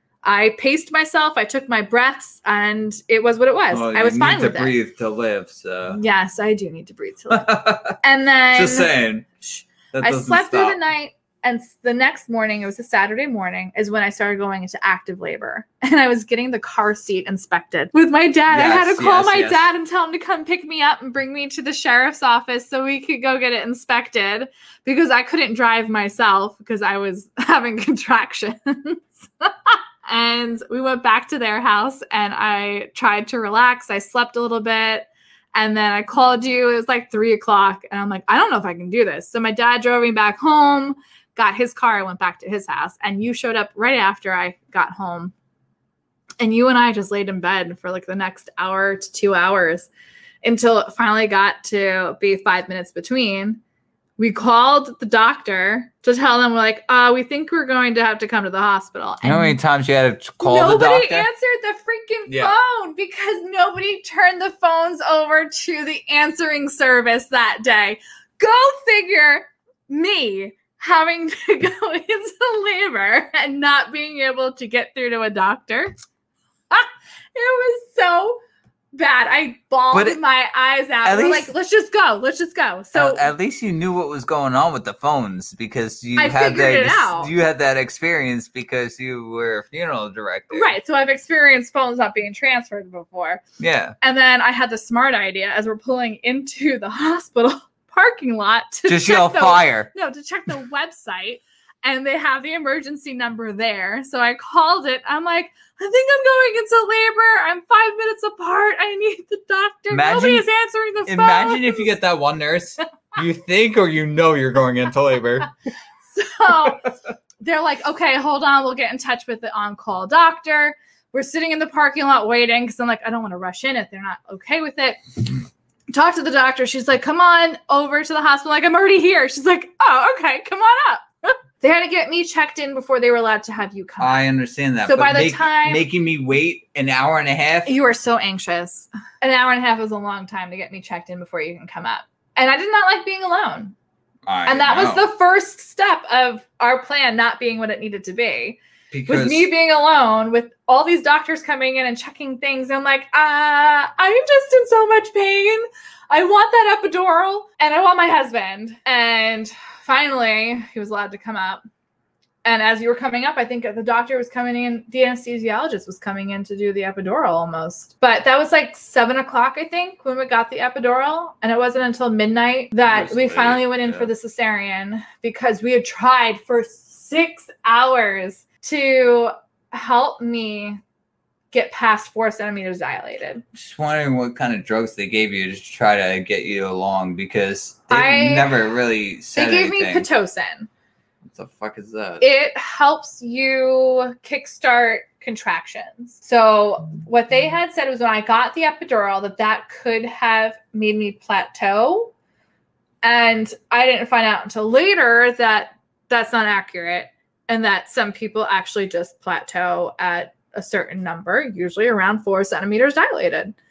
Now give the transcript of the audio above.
I paced myself. I took my breaths, and it was what it was. Well, I was fine you fine need to breathe to live. So Yes, I do need to breathe to live. and then just saying. I slept through the night, and the next morning, it was a Saturday morning, is when I started going into active labor, and I was getting the car seat inspected with my dad. I had to call yes, my yes. dad and tell him to come pick me up and bring me to the sheriff's office so we could go get it inspected because I couldn't drive myself because I was having contractions. And we went back to their house, and I tried to relax. I slept a little bit. And then I called you. It was like three o'clock. And I'm like, I don't know if I can do this. So my dad drove me back home, got his car, I went back to his house. And you showed up right after I got home. And you and I just laid in bed for like the next hour to two hours until it finally got to be five minutes between. We called the doctor to tell them, we're like, uh, we think we're going to have to come to the hospital. You know how many times you had to call the nobody doctor? answered the freaking Yeah. phone because nobody turned the phones over to the answering service that day. Go figure me having to go into labor and not being able to get through to a doctor. it was so bad. I bawled it- my eyes out. at least- like, let's just go. Let's just go. So at, at least you knew what was going on with the phones because you I had that you had that experience because you were a funeral director. right. So I've experienced phones not being transferred before. Yeah. And then I had the smart idea as we're pulling into the hospital parking lot to Just check yell the, fire. No, to check the website. And they have the emergency number there. So I called it. I'm like, I think I'm going into labor. I'm five minutes apart. I need the doctor. Imagine- Nobody is answering the phone. Imagine if you get that one nurse you think or you know you're going into labor. So they're like, okay, hold on. We'll get in touch with the on call doctor. We're sitting in the parking lot waiting because I'm like, I don't want to rush in if they're not okay with it. Talk to the doctor. She's like, come on over to the hospital. Like, I'm already here. She's like, oh, okay, come on up. They had to get me checked in before they were allowed to have you come. I understand that. So but by the make- time- making me wait an hour and a half. you were so anxious. An hour and a half is a long time to get me checked in before you can come up. And I did not like being alone. I and that was the first step of our plan not being what it needed to be. because with me being alone with all these doctors coming in and checking things i'm like uh i'm just in so much pain i want that epidural and i want my husband and finally he was allowed to come up. And as you were coming up i think the doctor was coming in the anesthesiologist was coming in to do the epidural almost. But that was like seven o'clock i think when we got the epidural. And it wasn't until midnight that we late, finally went in yeah. for the cesarean because we had tried for six hours to help me get past four centimeters dilated. just wondering what kind of drugs they gave you to try to get you along because they I- never really said They gave anything. me Pitocin. what the fuck is that? It helps you kickstart contractions. So what they had said was when I got the epidural that that could have made me plateau. And I didn't find out until later that that's not accurate and that some people actually just plateau at a certain number, usually around four centimeters dilated,